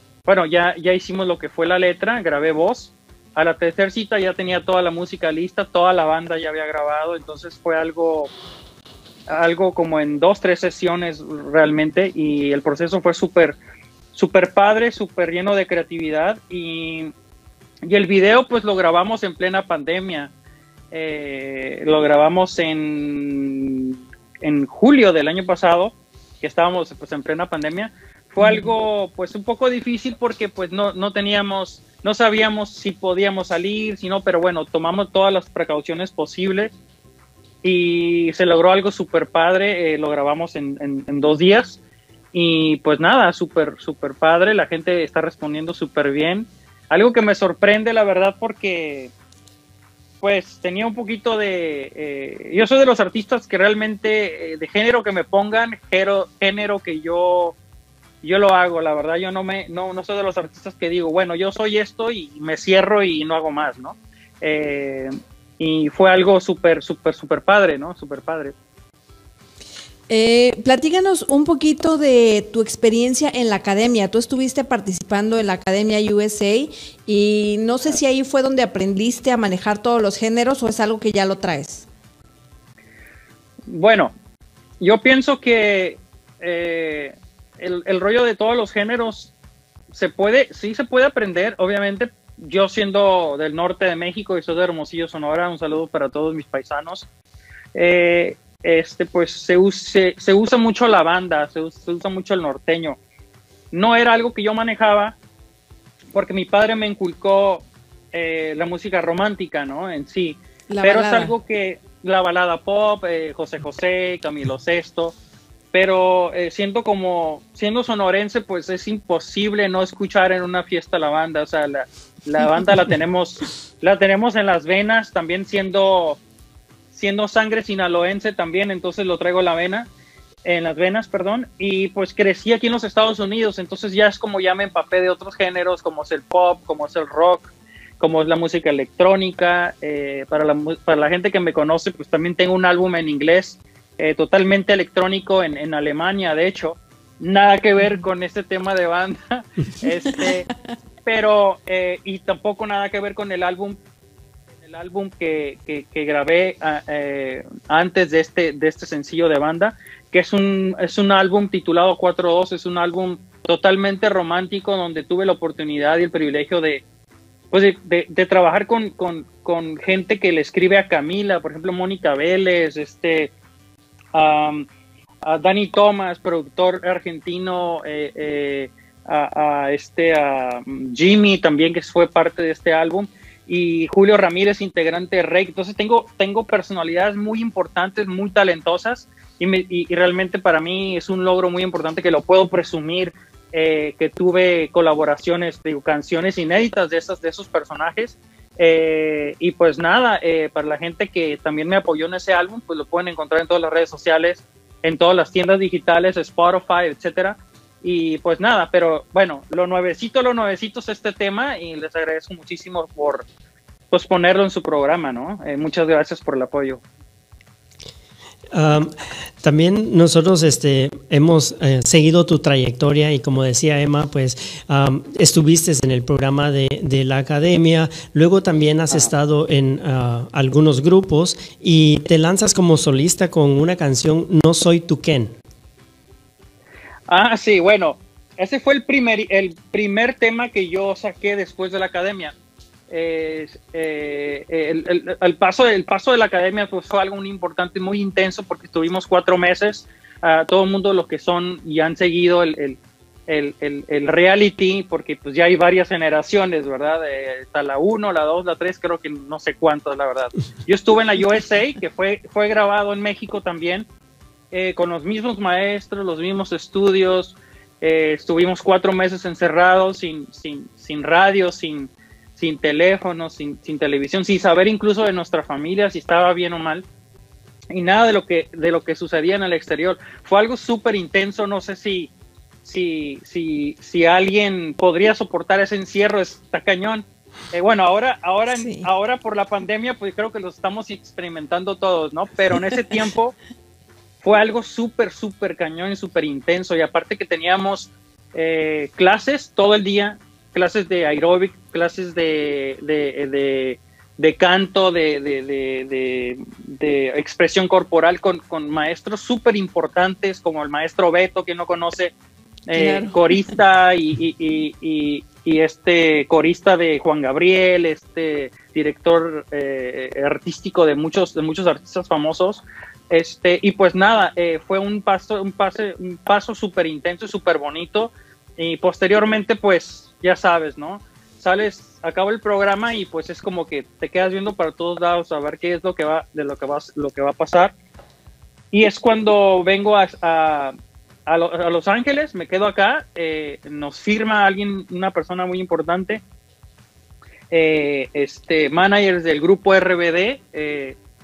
bueno, ya, ya hicimos lo que fue la letra, grabé voz. A la tercera cita ya tenía toda la música lista, toda la banda ya había grabado, entonces fue algo, algo como en dos, tres sesiones realmente y el proceso fue súper, súper padre, súper lleno de creatividad y, y, el video pues lo grabamos en plena pandemia. Eh, lo grabamos en, en julio del año pasado, que estábamos pues en plena pandemia fue algo pues un poco difícil porque pues no, no teníamos, no sabíamos si podíamos salir, si no, pero bueno, tomamos todas las precauciones posibles y se logró algo súper padre, eh, lo grabamos en, en, dos días y pues nada, súper, súper padre, la gente está respondiendo súper bien. Algo que me sorprende, la verdad, porque pues tenía un poquito de... eh, yo soy de los artistas que realmente, eh, de género que me pongan, género, género que yo, yo lo hago, la verdad, yo no, me, no, no soy de los artistas que digo, bueno, yo soy esto y me cierro y no hago más, ¿no? Eh, y fue algo súper, súper, súper padre, ¿no? Súper padre. Eh, platíganos un poquito de tu experiencia en la academia. Tú estuviste participando en la Academia USA y no sé si ahí fue donde aprendiste a manejar todos los géneros o es algo que ya lo traes. Bueno, yo pienso que eh, el, el rollo de todos los géneros se puede, sí se puede aprender, obviamente. Yo siendo del norte de México y soy de Hermosillo, Sonora, un saludo para todos mis paisanos. Eh, este, pues se, us- se, usa mucho la banda, se, us- se usa mucho el norteño. No era algo que yo manejaba porque mi padre me inculcó eh, la música romántica, ¿no? En sí. La pero balada. es algo que la balada pop, eh, José José, Camilo Sesto, pero eh, siento como, siendo sonorense, pues es imposible no escuchar en una fiesta la banda, o sea, la, la banda la tenemos, la tenemos en las venas, también siendo, siendo sangre sinaloense también, entonces lo traigo en la vena, en las venas, perdón, y pues crecí aquí en los Estados Unidos, entonces ya es como ya me empapé de otros géneros, como es el pop, como es el rock, como es la música electrónica. eh, para, la, para la gente que me conoce, pues también tengo un álbum en inglés eh, totalmente electrónico en, en Alemania, de hecho. Nada que ver con este tema de banda. este, pero, eh, y tampoco nada que ver con el álbum el álbum que, que, que grabé ah, eh, antes de este, de este sencillo de banda, que es un, es un álbum titulado 4-2, es un álbum totalmente romántico donde tuve la oportunidad y el privilegio de, pues de, de- de trabajar con, con- con gente que le escribe a Camila, por ejemplo, Mónica Vélez, este, am, a Dani Thomas, productor argentino, eh, eh, a, este a Jimmy también que fue parte de este álbum y Julio Ramírez integrante de Rey entonces tengo tengo personalidades muy importantes muy talentosas y, me- y realmente para mí es un logro muy importante que lo puedo presumir eh, que tuve colaboraciones digo, canciones inéditas de esas de esos personajes eh, y pues nada, eh, para la gente que también me apoyó en ese álbum, pues lo pueden encontrar en todas las redes sociales, en todas las tiendas digitales, Spotify, etcétera. Y pues nada, pero bueno, lo nuevecito, lo nuevecito es este tema y les agradezco muchísimo por pues ponerlo en su programa, ¿no? Eh, muchas gracias por el apoyo. Um, también nosotros este, hemos eh, seguido tu trayectoria y como decía Emma, pues um, estuviste en el programa de, de la academia, luego también has estado en uh, algunos grupos y te lanzas como solista con una canción No Soy Tu Ken. Ah, sí, bueno, ese fue el primer, el primer tema que yo saqué después de la academia. Eh, el, el- el paso, el paso de la academia pues, fue algo muy importante, muy intenso, porque estuvimos cuatro meses. a todo el mundo, los que son y han seguido el- el reality, porque pues ya hay varias generaciones, ¿verdad? Eh, está la 1, la 2, la 3, creo que no sé cuántas, la verdad. Yo estuve en la USA, que fue, fue grabado en México también, eh, con los mismos maestros, los mismos estudios. eh, estuvimos cuatro meses encerrados, sin, sin, sin radio, sin, sin teléfono, sin, sin televisión, sin saber incluso de nuestra familia si estaba bien o mal. Y nada de lo que, de lo que sucedía en el exterior. Fue algo súper intenso, no sé si, si, si, si alguien podría soportar ese encierro, está cañón. Eh, bueno, ahora, ahora, Sí. ahora por la pandemia, pues creo que lo estamos experimentando todos, ¿no? Pero en ese tiempo fue algo súper, súper cañón y súper intenso. Y aparte que teníamos eh, clases todo el día, clases de aeróbic, clases de, de, de- de canto, de, de- de- de- de expresión corporal con, con maestros súper importantes como el maestro Beto, que no conoce, eh, Claro. corista y, y- y- y- y este corista de Juan Gabriel, este director eh, artístico de muchos, de muchos artistas famosos. Este, y pues nada, eh, fue un paso, un pase, un paso súper intenso y súper bonito. Y posteriormente, pues, ya sabes, ¿no? Sales, acaba el programa y pues es como que te quedas viendo para todos lados a ver qué es lo que va, de lo que va, lo que va a pasar. Y es cuando vengo a, a, a Lo- a Los Ángeles, me quedo acá, eh, nos firma alguien, una persona muy importante, eh, este, managers del grupo RBD. eh,